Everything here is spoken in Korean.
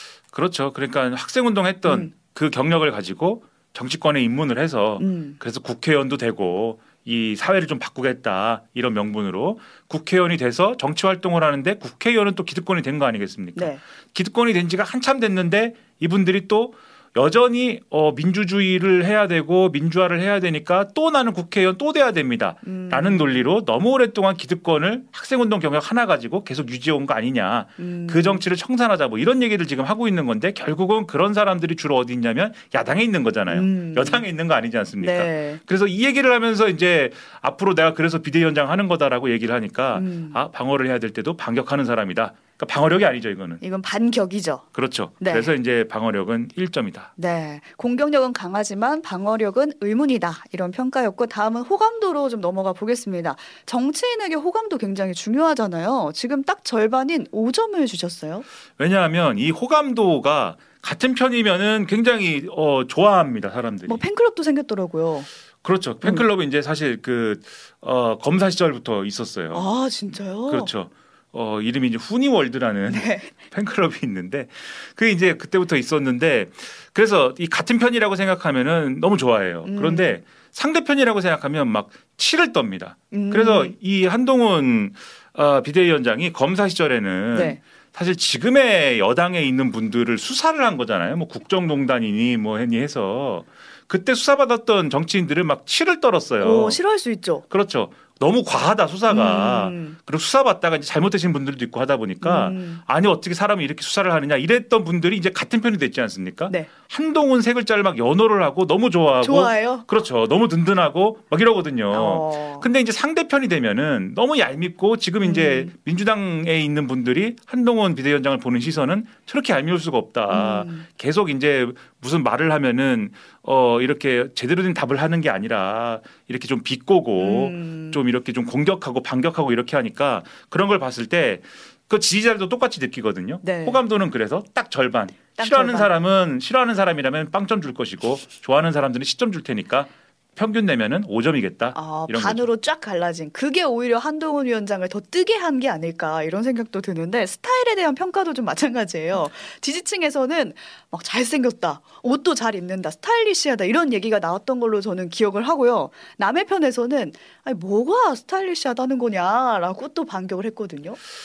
그렇죠. 그러니까 학생 운동했던 음. 그 경력을 가지고 정치권에 입문을 해서 음. 그래서 국회의원도 되고 이 사회를 좀 바꾸겠다 이런 명분으로 국회의원이 돼서 정치 활동을 하는데 국회의원은 또 기득권이 된 거 아니겠습니까? 네. 기득권이 된 지가 한참 됐는데 이분들이 또 여전히 어 민주주의를 해야 되고 민주화를 해야 되니까 또 나는 국회의원 또 돼야 됩니다. 음. 라는 논리로 너무 오랫동안 기득권을 학생운동 경력 하나 가지고 계속 유지해 온 거 아니냐. 음. 그 정치를 청산하자 뭐 이런 얘기를 지금 하고 있는 건데 결국은 그런 사람들이 주로 어디 있냐면 야당에 있는 거잖아요. 음. 여당에 있는 거 아니지 않습니까? 네. 그래서 이 얘기를 하면서 이제 앞으로 내가 그래서 비대위원장 하는 거다라고 얘기를 하니까 음. 아 방어를 해야 될 때도 반격하는 사람이다. 그러니까 방어력이 아니죠 이거는. 이건 반격이죠. 그렇죠. 네. 그래서 이제 방어력은 1점이다. 네. 공격력은 강하지만 방어력은 의문이다. 이런 평가였고 다음은 호감도로 좀 넘어가 보겠습니다. 정치인에게 호감도 굉장히 중요하잖아요. 지금 딱 절반인 5점을 주셨어요. 왜냐하면 이 호감도가 같은 편이면은 굉장히 어 좋아합니다 사람들이. 뭐 팬클럽도 생겼더라고요. 그렇죠. 팬클럽은 이제 사실 그 어, 검사 시절부터 있었어요. 아, 진짜요? 그렇죠. 어 이름이 이제 후니월드라는 네. 팬클럽이 있는데 그게 이제 그때부터 있었는데 그래서 이 같은 편이라고 생각하면은 너무 좋아해요. 음. 그런데 상대편이라고 생각하면 막 치를 떱니다. 음. 그래서 이 한동훈 어, 비대위원장이 검사 시절에는 네. 사실 지금의 여당에 있는 분들을 수사를 한 거잖아요. 뭐 국정농단이니 뭐 했니 해서 그때 수사받았던 정치인들을 막 치를 떨었어요. 오, 싫어할 수 있죠. 그렇죠. 너무 과하다 수사가. 음. 그리고 수사받다가 이제 잘못되신 분들도 있고 하다 보니까 음. 아니 어떻게 사람이 이렇게 수사를 하느냐 이랬던 분들이 이제 같은 편이 됐지 않습니까? 네. 한동훈 세 글자를 막 연호를 하고 너무 좋아하고 좋아해요. 그렇죠. 너무 든든하고 막 이러거든요. 어. 근데 이제 상대편이 되면은 너무 얄밉고 지금 이제 음. 민주당에 있는 분들이 한동훈 비대위원장을 보는 시선은 저렇게 얄미울 수가 없다. 음. 계속 이제 무슨 말을 하면은 어 이렇게 제대로 된 답을 하는 게 아니라 이렇게 좀 비꼬고 음. 좀 이렇게 좀 공격하고 반격하고 이렇게 하니까 그런 걸 봤을 때 그 지지자들도 똑같이 느끼거든요. 네. 호감도는 그래서 딱 절반. 딱 싫어하는 절반. 사람은 싫어하는 사람이라면 빵점 줄 것이고 좋아하는 사람들은 10점 줄 테니까 평균 내면은 5점이겠다. 아, 이런 반으로 쫙 갈라진 그게 오히려 한동훈 위원장을 더 뜨게 한 게 아닐까 이런 생각도 드는데 스타일에 대한 평가도 좀 마찬가지예요. 지지층에서는 막 잘생겼다, 옷도 잘 입는다, 스타일리시하다 이런 얘기가 나왔던 걸로 저는 기억을 하고요. 남의 편에서는 아니 뭐가 스타일리시하다는 거냐라고 또 반격을 했거든요.